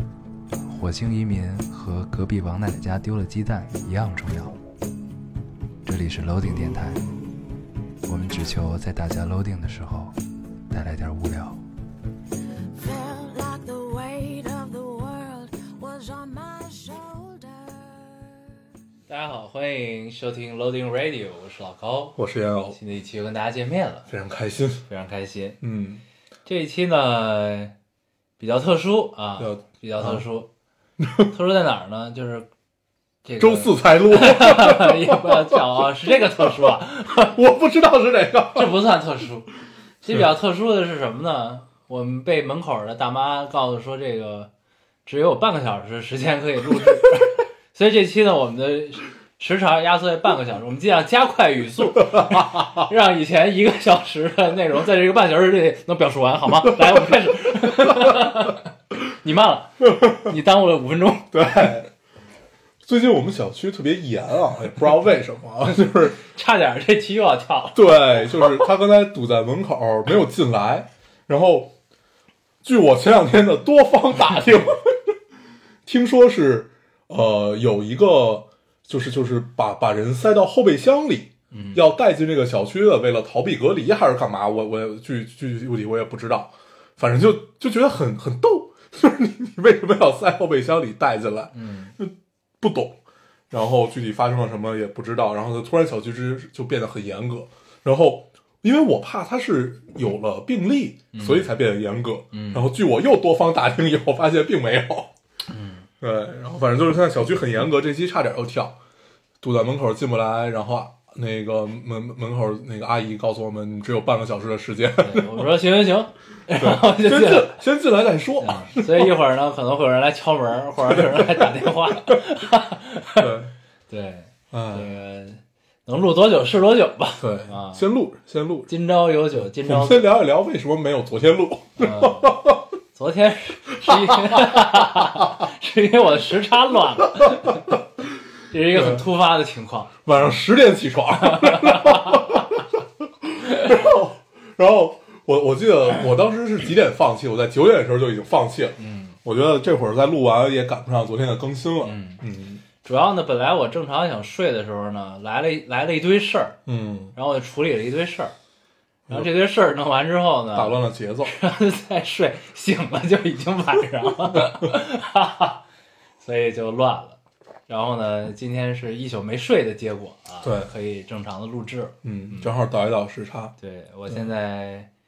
火星移民和隔壁王奶奶家丢了鸡蛋一样重要。这里是 Loading 电台，我们只求在大家 Loading 的时候带来点无聊。 Felt like the weight of the world was on my shoulders. 大家好，欢迎收听 Loading Radio，我是老高。我是杨友，新的一期又跟大家见面了，非常开心。非常开心。嗯，这一期呢比较特殊啊比较，比较特殊，特殊在哪儿呢？就是这个啊周四才 录，也不 要叫啊，是这个特殊啊，我不知道是哪 个。这不算特殊。这比较特殊的是什么呢？我们被门口的大妈告诉说，这个只有半个小时时间可以录制，所以这期呢，我们的时长压缩在半个小时，我们尽量加快语速， 让以前一个小时的内容在这个半小时内能表述完，好吗？来，我们开始。 你慢了，你耽误了五分钟。对，最近我们小区特别严啊，也不知道为什么啊，就是差点儿这题又要跳 了。对，就是他刚才堵在门口没有进来，然后据我前两天的多方打听， 听说是呃有一个就是就是把把人塞到后备箱里。要带进这个小区的，为了逃避隔离还是干嘛？我我具具具体我也不知道，反正就就觉得很很逗， 就是你你为什么要塞后备箱里带进来？嗯，不懂，然后具体发生了什么也不知道，然后就突然小区之就变得很严格，然后因为我怕他是有了病例，所以才变得严格，嗯然后据我又多方打听以后发现并没有，嗯， 对，然后反正就是现在小区很严格，这期差点又跳，堵在门口进不来，然后啊那个门门口那个阿姨告诉我们，你只有半个小时的时间，对我说行行行，然后就先进来进先进来再 说，啊，所以一会儿呢，可能会有人来敲门，或者有人来打电话。对，对，这哎，个能录多久是多久吧。 对啊，先录着先录着，今朝有酒今我朝们先聊一聊为什么没有昨天录。嗯，昨天是是因为 是因为我的时差乱了， 这是一个很突发的情况。晚上十点起床， 然后然后我我记得我当时是几点放弃？我在九点的时候就已经放弃了。嗯，我觉得这会儿再录完也赶不上昨天的更新了。嗯嗯主要呢，本来我正常想睡的时候呢，来了一来了一堆事儿，嗯，然后我就处理了一堆事儿，然后这堆事儿弄完之后呢，打乱了节奏。然后再睡，醒了就已经晚上了， 所以就乱了。然后呢，今天是一宿没睡的结果啊，对可以正常的录制了。嗯，正好倒一倒时差，对我现在